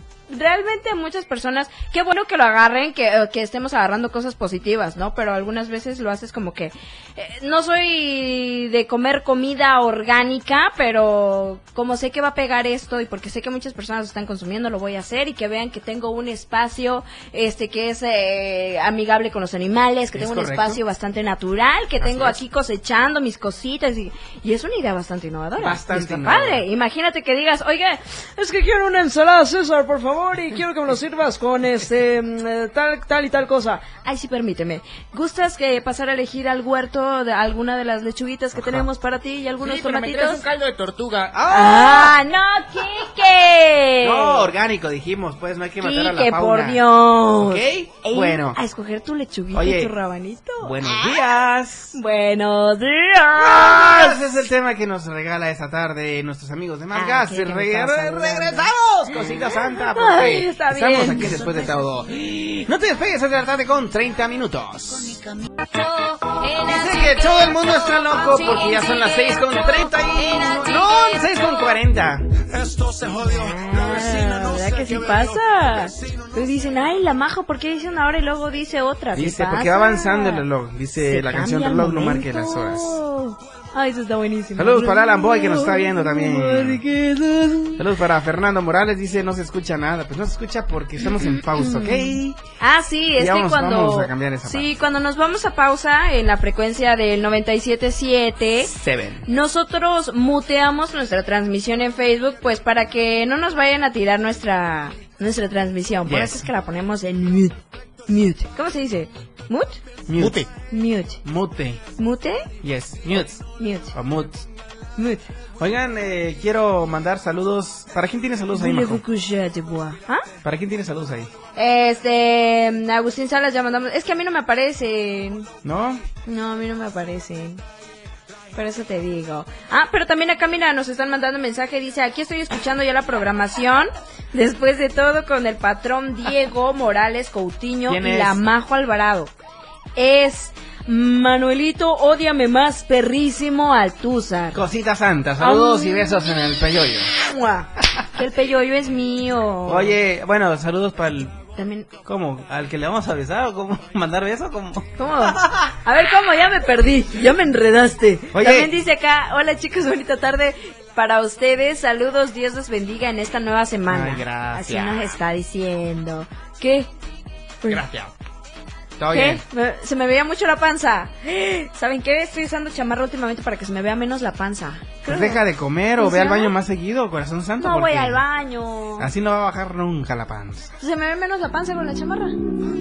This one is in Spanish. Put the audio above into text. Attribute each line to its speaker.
Speaker 1: realmente muchas personas... Qué bueno que lo agarren, que, eh, que estemos agarrando cosas positivas, ¿no? Pero algunas veces lo haces como que... eh, no soy de comer comida orgánica, pero como sé que va a pegar esto y porque sé que muchas personas lo están consumiendo, lo voy a hacer y que vean que tengo un espacio este que es eh, amigable con los animales, que
Speaker 2: Es
Speaker 1: tengo un
Speaker 2: correcto.
Speaker 1: espacio bastante natural, que
Speaker 2: Así
Speaker 1: tengo
Speaker 2: es.
Speaker 1: aquí cosechando mis cositas y, y es una idea bastante innovadora.
Speaker 2: Bastante
Speaker 1: Está
Speaker 2: innovadora.
Speaker 1: padre. Imagínate que digas, oiga, es que quiero una ensalada César, por favor, y quiero que me lo sirvas con este mm, eh, tal, tal y tal cosa. Ay, sí, permíteme. ¿Gustas que pasar a elegir al huerto de alguna de las lechuguitas que tenemos para ti y algunos
Speaker 3: Sí, pero me traes
Speaker 1: tomatitos?
Speaker 3: un caldo de tortuga.
Speaker 1: ¡Ah! ¡No, Kike!
Speaker 2: No, orgánico, dijimos, pues no hay que matar a la
Speaker 1: Quique,
Speaker 2: fauna.
Speaker 1: por Dios.
Speaker 2: ¿Ok?
Speaker 1: E ir
Speaker 2: Bueno.
Speaker 1: A escoger tu lechuguita y
Speaker 2: Oye.
Speaker 1: tu rabanito.
Speaker 2: Buenos días.
Speaker 1: Buenos días.
Speaker 2: Ese es el tema que nos regala esta tarde nuestros amigos de
Speaker 1: Ah,
Speaker 2: Margas.
Speaker 1: ok, que me
Speaker 2: Re-
Speaker 1: estabas
Speaker 2: re-
Speaker 1: saludando.
Speaker 2: ¡Regresamos! Cosita Santa, porque
Speaker 1: Ay, está
Speaker 2: estamos
Speaker 1: bien.
Speaker 2: aquí después de todo. No te despegues es la tarde con 30 minutos. Dice que todo el mundo está loco porque ya son las 6 con 30 y... No, 6 con 40.
Speaker 4: Esto se jodió. La vecina
Speaker 1: Ah,
Speaker 4: no
Speaker 1: ¿Verdad
Speaker 4: sé
Speaker 1: que sí
Speaker 4: qué bebió.
Speaker 1: pasa?
Speaker 4: Vecino no
Speaker 1: Entonces dicen, ay, la majo, ¿por qué dice una hora y luego dice otra? ¿Qué
Speaker 2: Dice, porque
Speaker 1: pasa?
Speaker 2: va avanzando el reloj. Dice
Speaker 1: Se
Speaker 2: la canción
Speaker 1: cambia el
Speaker 2: Reloj no marque
Speaker 1: momento.
Speaker 2: las horas.
Speaker 1: Ay, eso está buenísimo.
Speaker 2: Saludos para Alan Boy que nos está viendo también.
Speaker 1: también.
Speaker 2: Saludos para Fernando Morales, dice no se escucha nada. Pues no se escucha porque estamos en pausa, ¿ok?
Speaker 1: Ah, sí, es
Speaker 2: Ya
Speaker 1: que
Speaker 2: vamos-
Speaker 1: cuando
Speaker 2: vamos a cambiar esa
Speaker 1: Sí, cuando nos vamos a pausa en la frecuencia del 977
Speaker 2: Seven.
Speaker 1: Nosotros muteamos nuestra transmisión en Facebook, pues para que no nos vayan a tirar nuestra nuestra transmisión. Por
Speaker 2: Yes.
Speaker 1: eso es que la ponemos en mute. Mute. ¿Cómo se dice? ¿Mute?
Speaker 2: Mute.
Speaker 1: Mute.
Speaker 2: Mute. Oh,
Speaker 1: ¿Mute?
Speaker 2: Yes. Mute.
Speaker 1: Mute.
Speaker 2: O mute.
Speaker 1: Mute.
Speaker 2: Oigan, eh, quiero mandar saludos. ¿Para quién tiene saludos ahí, Majo?
Speaker 1: ¿Ah?
Speaker 2: ¿Para quién tiene saludos ahí?
Speaker 1: Este, Agustín Salas ya mandamos. Es que a mí no me aparecen.
Speaker 2: ¿No?
Speaker 1: No, a mí no me aparecen. Por eso te digo. Ah, pero también acá, mira, nos están mandando mensaje. Dice, aquí estoy escuchando ya la programación. Después de todo, con el patrón Diego Morales Coutinho
Speaker 2: ¿Quién
Speaker 1: y
Speaker 2: es?
Speaker 1: la Majo Alvarado. Es Manuelito, odiame más, perrísimo Altúzar.
Speaker 2: Cosita santa, saludos y besos en el peyoyo.
Speaker 1: ¡Mua! Que el peyoyo es mío.
Speaker 2: Oye, bueno, saludos para el...
Speaker 1: También,
Speaker 2: ¿Cómo? ¿Al que le vamos a besar o cómo? ¿Mandar besos? ¿Cómo?
Speaker 1: ¿Cómo? A ver, ¿cómo? Ya me perdí, ya me enredaste.
Speaker 2: Oye.
Speaker 1: También dice acá, hola chicos, bonita tarde para ustedes. Saludos, Dios los bendiga en esta nueva semana.
Speaker 2: Ay, gracias.
Speaker 1: Así nos está diciendo. ¿Qué? Pues,
Speaker 2: Gracias. Todo
Speaker 1: ¿Qué?
Speaker 2: bien.
Speaker 1: Me- Se me veía mucho la panza. ¿Saben qué? Estoy usando chamarra últimamente para que se me vea menos la panza.
Speaker 2: Pues deja de comer o
Speaker 1: Pues
Speaker 2: ve al
Speaker 1: ya.
Speaker 2: baño más seguido, corazón santo.
Speaker 1: No voy
Speaker 2: porque
Speaker 1: al baño.
Speaker 2: Así no va a bajar nunca la panza.
Speaker 1: ¿Se me ve menos la panza con la chamarra?